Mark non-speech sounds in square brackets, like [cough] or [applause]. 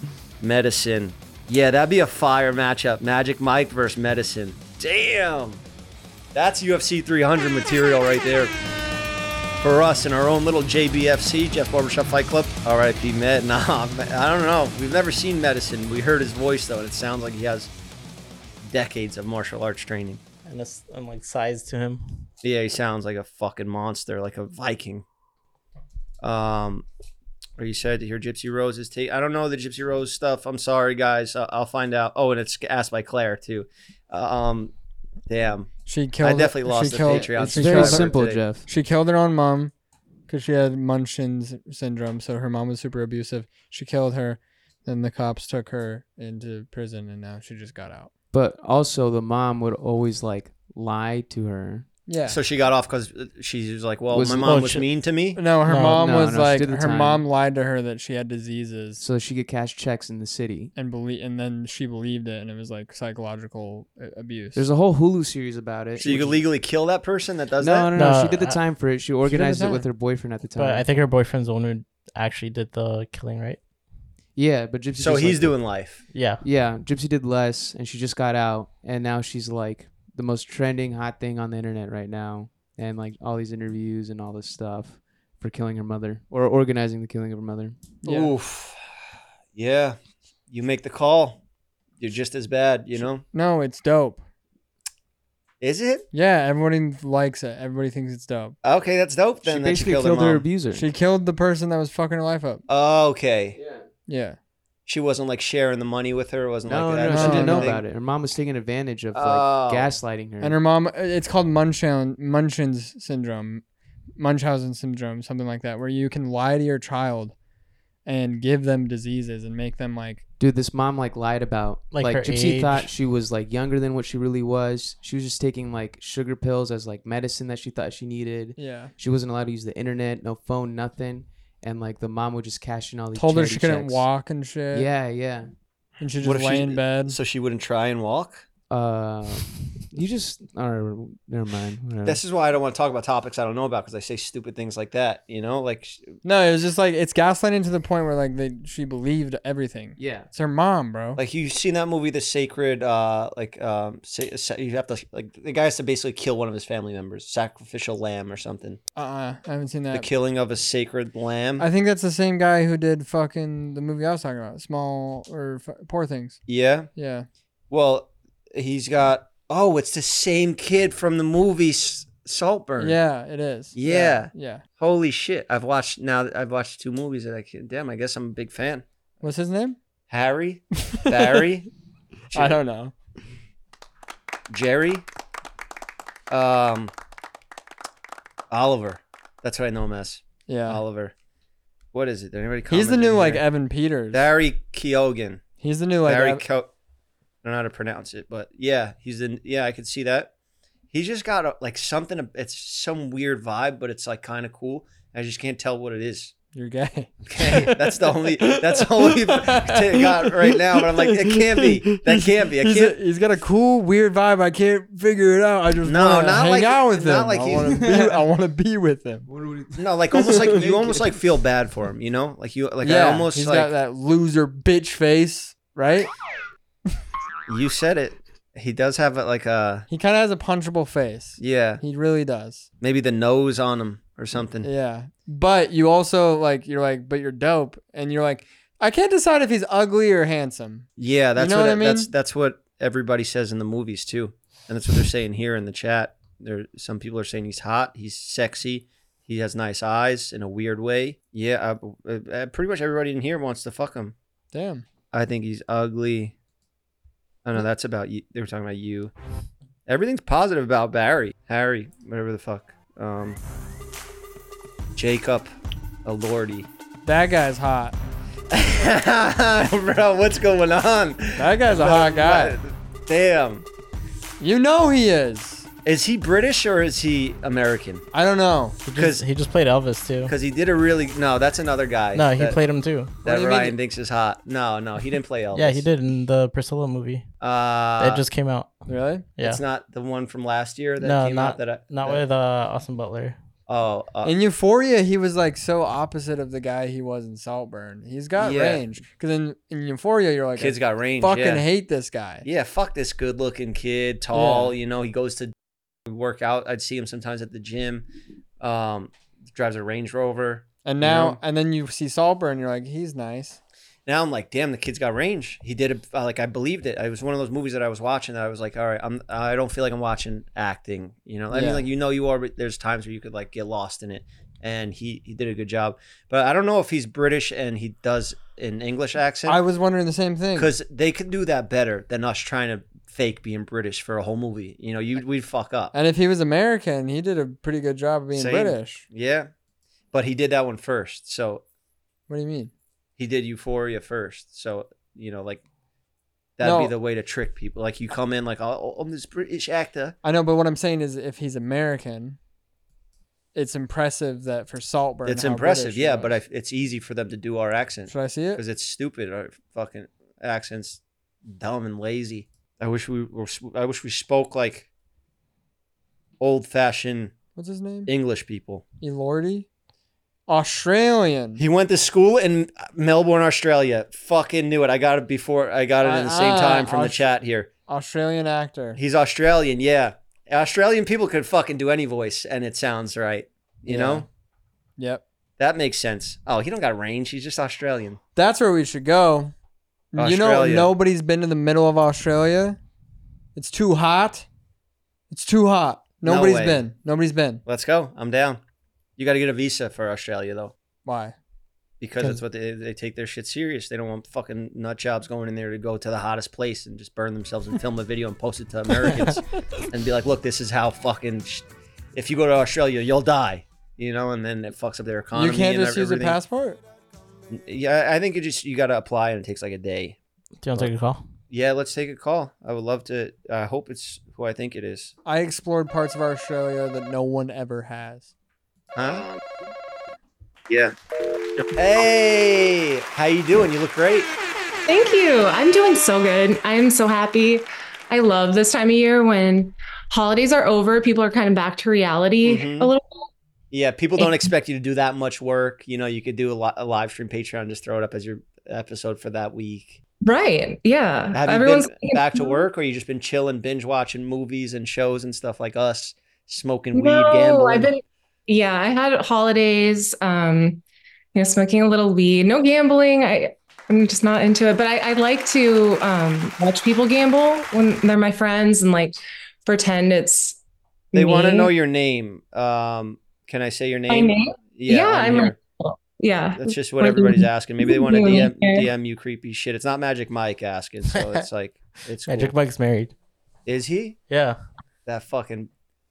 Medicine. Yeah, that'd be a fire matchup. Magic Mike versus Medicine. Damn. That's UFC 300 material right there. For us in our own little JBFC, Jeff Barbershop Fight Club. RIP Med. [laughs] Nah, I don't know. We've never seen Medicine. We heard his voice though, and it sounds like he has decades of martial arts training. And it's I'm like size to him. Yeah, he sounds like a fucking monster, like a Viking. Um, are you sad to hear Gypsy Rose's take? I don't know the Gypsy Rose stuff. I'm sorry, guys. I- I'll find out. Oh, and it's asked by Claire too. Um, damn. She killed. definitely she lost the killed, Patreon She It's very subscriber. killed, simple, today. Jeff. she killed her own mom because she had Munchkin's syndrome. So her mom was super abusive. She killed her. Then the cops took her into prison, and now she just got out. But also, the mom would always like lie to her. Yeah. So she got off because she was like, "Well, Was- my mom oh, was she- mean to [laughs] me." no, her No, mom no, was no, she like did the her time. mom lied to her that she had diseases. so she could cash checks in the city. and believe and then she believed it and it was like psychological uh, abuse There's a whole Hulu series about it. So you could legally kill that person that does no, that. no, no, No, She did the I- time for it. She organized it with time. her boyfriend at the time. But I think her boyfriend's the one who actually did the killing, right? yeah, but Gypsy. So just, he's like- doing life. Yeah. Yeah, Gypsy did less, and she just got out, and now she's like the most trending hot thing on the internet right now, and like all these interviews and all this stuff for killing her mother or organizing the killing of her mother. Yeah. Oof. Yeah, you make the call. You're just as bad, you know. no it's dope Is it yeah everybody likes it everybody thinks it's dope okay? That's dope. Then she that basically she killed, killed her, her mom. abuser. she killed the person that was fucking her life up Okay. yeah she wasn't like sharing the money with her. It wasn't no, like no, that. she didn't know anything. about it. Her mom was taking advantage of like Oh. gaslighting her. and her mom it's called munchausen munchausen's syndrome munchausen syndrome something like that where you can lie to your child and give them diseases and make them like Dude, this mom like lied about like, Like her Gypsy age. thought she was like younger than what she really was. She was just taking like sugar pills as like medicine that she thought she needed. yeah She wasn't allowed to use the internet, no phone, nothing. And like the mom would just cash in all these. told her charity she couldn't checks. walk and shit Yeah, yeah. and she What just if lay she- in bed So she wouldn't try and walk. Uh, [laughs] you just all right. Never mind. whatever. This is why I don't want to talk about topics I don't know about because I say stupid things like that. You know, like sh- no it was just like it's gaslighting to the point where like they she believed everything yeah. it's her mom bro like you've seen that movie, The Sacred. Uh, like um, sa- sa- you have to like the guy has to basically kill one of his family members, sacrificial lamb or something. Uh-uh, I haven't seen The that. killing of a sacred lamb. I think that's the same guy who did fucking the movie I was talking about, Small or f- Poor Things. yeah. Yeah, Well, he's got. Oh, it's the same kid from the movie S- Saltburn. yeah, it is. Yeah. yeah. Holy shit! I've watched now. that I've watched two movies that I can. Damn, I guess I'm a big fan. What's his name? [laughs] Harry, Barry, I don't know. Jerry, um, Oliver. That's what I know him as. Yeah, Oliver. What is it? Did anybody? he's the comment new in like here? Evan Peters. Barry Keoghan. he's the new like. uh, Barry. Ev- Ko- I don't know how to pronounce it, but yeah, he's in. Yeah, I could see that. He's just got a, like something. It's some weird vibe, but it's like kind of cool. I just can't tell what it is. [laughs] You're gay. Okay, that's the only that's the [laughs] only I got right now. But I'm like, it can't be. That can't be. I He's, can't. he's got a cool, weird vibe. I can't figure it out. I just No, wanna not hang like- out with not him. like I he's- [laughs] want to be. I want to be with him. No, like almost like [laughs] you almost like feel bad for him, you know? Like you like I almost he's got like that loser bitch face, right? you said it. He does have a, like a He kind of has a punchable face. yeah, He really does. maybe the nose on him or something. Yeah. But you also like you're like, but you're dope. And you're like, I can't decide if he's ugly or handsome. Yeah, that's know what, e, what I that's mean? that's what everybody says in the movies too. And that's what they're saying here in the chat. There, some people are saying he's hot. He's sexy. He has nice eyes in a weird way. Yeah, I, I, I- pretty much everybody in here wants to fuck him. Damn. I think he's ugly. I don't know. That's about you. They were talking about you. Everything's positive about Barry, Harry, whatever the fuck. Um, Jacob, a lordy. [laughs] That guy's hot. Bro, what's going on? That guy's a hot guy. Damn. You know he is. Is he British or is he American? I don't know. He Because- just, he just played Elvis too. Because he did a really no. That's another guy. No, he that, played him too. that do you mean? Ryan thinks is hot. No, no, he didn't play Elvis. [laughs] Yeah, he did in the Priscilla movie. Uh, it just came out. Really? Yeah. It's not the one from last year that No, came not- out that I Not that- with uh, Austin Butler. Oh, uh, In Euphoria, he was like so opposite of the guy he was in Saltburn. He's got Yeah. range. Because in, in Euphoria, you're like, kids I got range. fucking yeah. hate this guy. Yeah, fuck this good-looking kid, tall. You know, he goes to work out. I'd see him sometimes at the gym. Um, drives a Range Rover. And now, know? and then you see Saltburn, you're like, he's nice. now I'm like, damn, the kid's got range. He did it. uh, Like I believed it. It was one of those movies that I was watching that I was like, all right, I'm. I don't feel like I'm watching acting. You know, I mean, Yeah. like you know, you are. But there's times where you could like get lost in it, and he he did a good job. But I don't know if he's British and he does an English I accent was wondering the same thing. because they could do that better than us trying to fake being British for a whole movie. You know, you we'd fuck up. And if he was American, he did a pretty good job of being Same. British. Yeah, but he did that one first, so What do you mean? he did Euphoria first. So you know, like that'd be No. the way to trick people. Like you come in like, oh, I'm this British actor. I know, but what I'm saying is, if he's American, it's impressive that for Saltburn, it's how impressive, British he yeah, was. but I, it's easy for them to do our accent should I see it? because it's stupid. Our fucking accents dumb and lazy. I wish we were. I wish we spoke like old fashioned What's his name? English people. Elordi, Australian. He went to school in Melbourne, Australia. Fucking knew it. I got it before. I got it at the same Ah, time from the Aus- chat here. Australian actor. He's Australian, yeah. Australian people could fucking do any voice and it sounds right. You Yeah. know? yep, That makes sense. Oh, he don't got range. He's just Australian. that's where we should go. You know, Australia. nobody's been to the middle of Australia. It's too hot. It's too hot. No Nobody's way. been. Nobody's been. Let's go. I'm down. You got to get a visa for Australia though, Why? because that's what they, they take their shit serious. They don't want fucking nut jobs going in there to go to the hottest place and just burn themselves and film a video and post it to [laughs] Americans and be like, look, this is how fucking. Sh- if you go to Australia, you'll die. You know, and then it fucks up their economy. you can't and just use a everything. passport. Yeah, I think you just you got to apply and it takes like a day. Do you Oh. want to take a call? Yeah, let's take a call. I would love to. I hope it's who I think it is. I explored parts of Australia that no one ever has. Huh? Yeah. Hey, how you doing? You look great. Thank you. I'm doing so good. I'm so happy. I love this time of year when holidays are over, people are kind of back to reality Mhm. a little. Yeah, people don't expect you to do that much work. You know, you could do a, li- a live stream Patreon, just throw it up as your episode for that week. Right. Yeah. Have you Everyone's been back to work, or you just been chilling, binge watching movies and shows and stuff like us, smoking weed, No, gambling? I've been yeah, I had holidays, um, you know, smoking a little weed, no gambling. I I'm just not into it. But I, I like to um watch people gamble when they're my friends and like pretend it's they want to me. know your name. Um, can I say your name? my name. Yeah, on I'm- here. Yeah. That's just what everybody's asking. Maybe they want to Yeah. DM, DM you creepy shit. It's not Magic Mike asking, so [laughs] it's like it's cool. Magic Mike's married. Is he? Yeah. That fucking